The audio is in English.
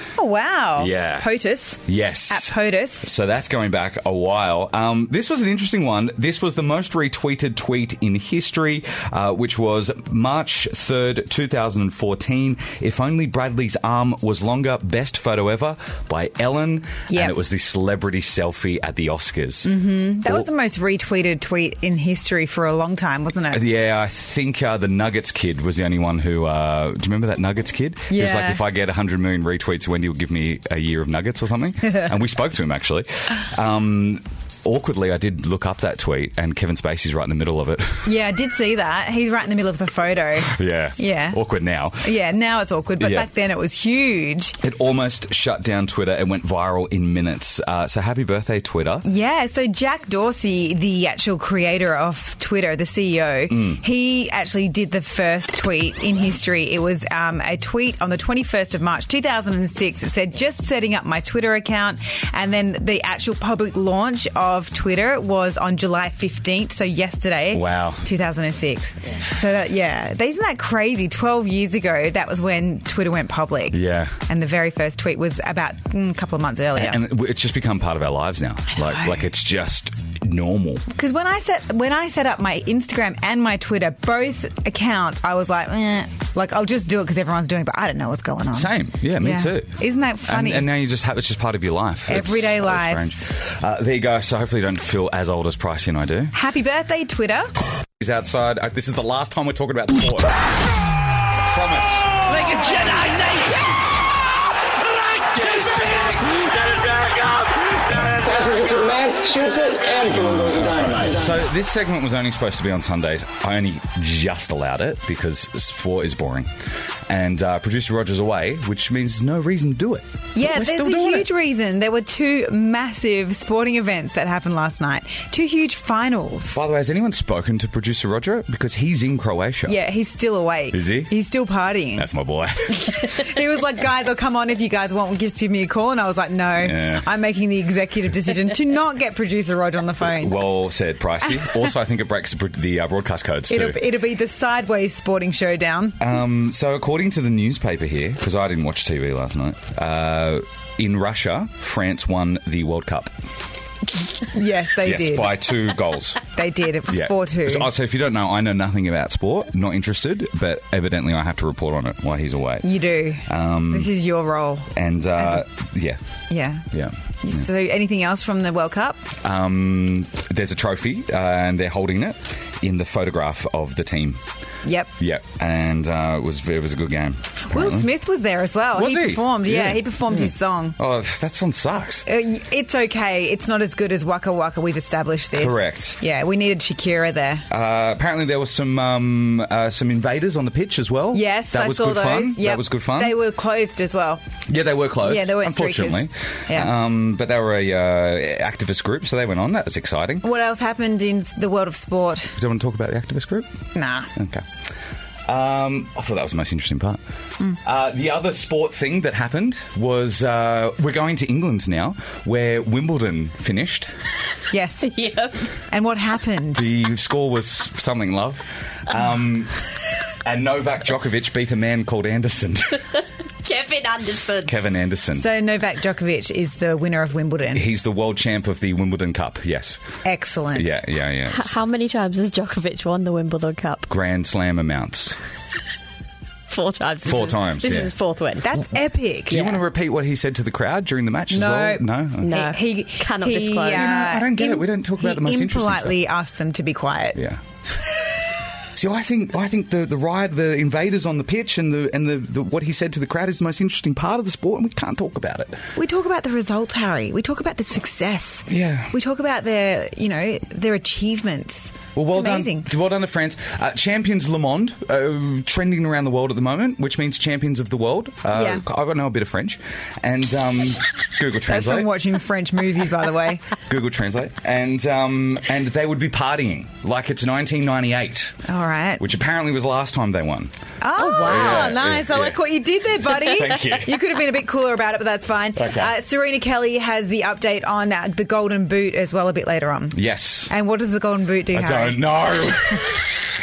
oh, wow. Yeah. POTUS. Yes. At POTUS. So that's going back a while. Um, this was an interesting one. This was the most retweeted tweet in history, uh, which was March 3rd, 2014. If only Bradley's arm was longer, best photo ever by Ellen. Yep. And it was the celebrity selfie at the Oscars. That was the most retweeted tweet in history for a long time, wasn't it? Yeah, I think uh, the Nuggets kid was the only one who. Uh, do you remember that Nuggets kid? He was Yeah. like, if I get 100 million retweets, Wendy will give me a year of Nuggets or something. and we spoke to him actually. Um, awkwardly, I did look up that tweet, and Kevin Spacey's right in the middle of it. Yeah, I did see that. He's right in the middle of the photo. yeah. Yeah. Awkward now. Yeah, now it's awkward, but Yeah. back then it was huge. It almost shut down Twitter. It went viral in minutes. Uh, so happy birthday, Twitter. Yeah, so Jack Dorsey, the actual creator of Twitter, the CEO, Mm. he actually did the first tweet in history. It was um, a tweet on the 21st of March 2006. It said, just setting up my Twitter account. And then the actual public launch of Twitter was on July 15th, so yesterday. Wow. 2006. So, that, yeah, isn't that crazy? 12 years ago, that was when Twitter went public. Yeah. And the very first tweet was about mm, a couple of months earlier. And it- it's just become part of our lives now. Like, like it's just normal. Because when I set when I set up my Instagram and my Twitter, both accounts, I was like, eh, like I'll just do it because everyone's doing, it, but I don't know what's going on. Same. Yeah, me Yeah. too. Isn't that funny? And, and now you just have it's just part of your life. It's Everyday so life. strange. Uh, there you go. So hopefully you don't feel as old as Pricey and I do. Happy birthday, Twitter! He's outside. Uh, This is the last time we're talking about sport. Promise. Like a Jedi Knight! passes it to the man, shoots it, and boom goes the dynamite. So this segment was only supposed to be on Sundays. I only just allowed it because sport is boring, and uh, producer Roger's away, which means no reason to do it. Yeah, But we're there's still a doing huge it. reason. There were two massive sporting events that happened last night. Two huge finals. By the way, has anyone spoken to producer Roger? Because he's in Croatia. Yeah, he's still awake. Is he? He's still partying. That's my boy. he was like, guys, I'll come on if you guys want. Just give me a call. And I was like, no, Yeah. I'm making the executive decision to not get producer Roger on the phone. well said, Pricey. Also, I think it breaks the, pro- the uh, broadcast codes too. It'll, it'll be the sideways sporting showdown. Um, so, according to the newspaper here, because I didn't watch TV last night, uh, in Russia, France won the World Cup. yes, they yes, did. by two goals. They did. It was four two. So, oh, so if you don't know, I know nothing about sport. Not interested, but evidently I have to report on it while he's away. you do. Um, this is your role. and uh, yeah, Yeah. yeah. So, anything else from the World Cup? Um, there's a trophy, uh, and they're holding it in the photograph of the team. Yep. Yeah, and uh, it was it was a good game. Will apparently. Smith was there as well. Was he? performed. Yeah, Yeah. he performed his song. Oh, that song sucks. Uh, It's okay. It's not as good as Waka Waka. We've established this. Correct. Yeah, we needed Shakira there. Uh, apparently, there was some um, uh, some invaders on the pitch as well. yes, that I was saw good those. fun. Yep. That was good fun. They were clothed as well. yeah, they were close. Yeah, they weren't unfortunately. streakers. Yeah. Um, but they were a uh, activist group, so they went on. That was exciting. What else happened in the world of sport? Do you want to talk about the activist group? Nah. Okay. Um, I thought that was the most interesting part. Hmm. Uh, the other sport thing that happened was uh, we're going to England now, where Wimbledon finished. Yes. Yep. and what happened? The score was something, love. Um, and Novak Djokovic beat a man called Anderson, Kevin Anderson. Kevin Anderson. So Novak Djokovic is the winner of Wimbledon. He's the world champ of the Wimbledon Cup. Yes. Excellent. Yeah, yeah, yeah. How many times has Djokovic won the Wimbledon Cup? Grand slam amounts. Four times. This Four is- times, This yeah. is his fourth win. That's epic. Do you want to repeat what he said to the crowd during the match as No. well? No. No. He, he Cannot he, uh, disclose. Yeah, I don't get it. We don't talk about he the most interesting stuff. impolitely asked them to be quiet. Yeah. See, I think I think the the riot, the invaders on the pitch, and the and the, the what he said to the crowd is the most interesting part of the sport, and we can't talk about it. We talk about the results, Harry. We talk about the success. Yeah. We talk about their, you know, their achievements. Well, well It's amazing. done, well done to France. Uh, champions Le Monde, uh, trending around the world at the moment, which means champions of the world. Uh, Yeah. I know a bit of French, and um, Google That's Translate. from watching French movies, by the way. Google Translate, and um, and they would be partying like it's 1998, All right. which apparently was the last time they won. Oh, wow. Yeah, nice. yeah, I yeah. like what you did there, buddy. Thank you. You could have been a bit cooler about it, but that's fine. Okay. Uh, Serena Kelly has the update on uh, the Golden Boot as well a bit later on. Yes, And what does the Golden Boot do, I Harry? don't know.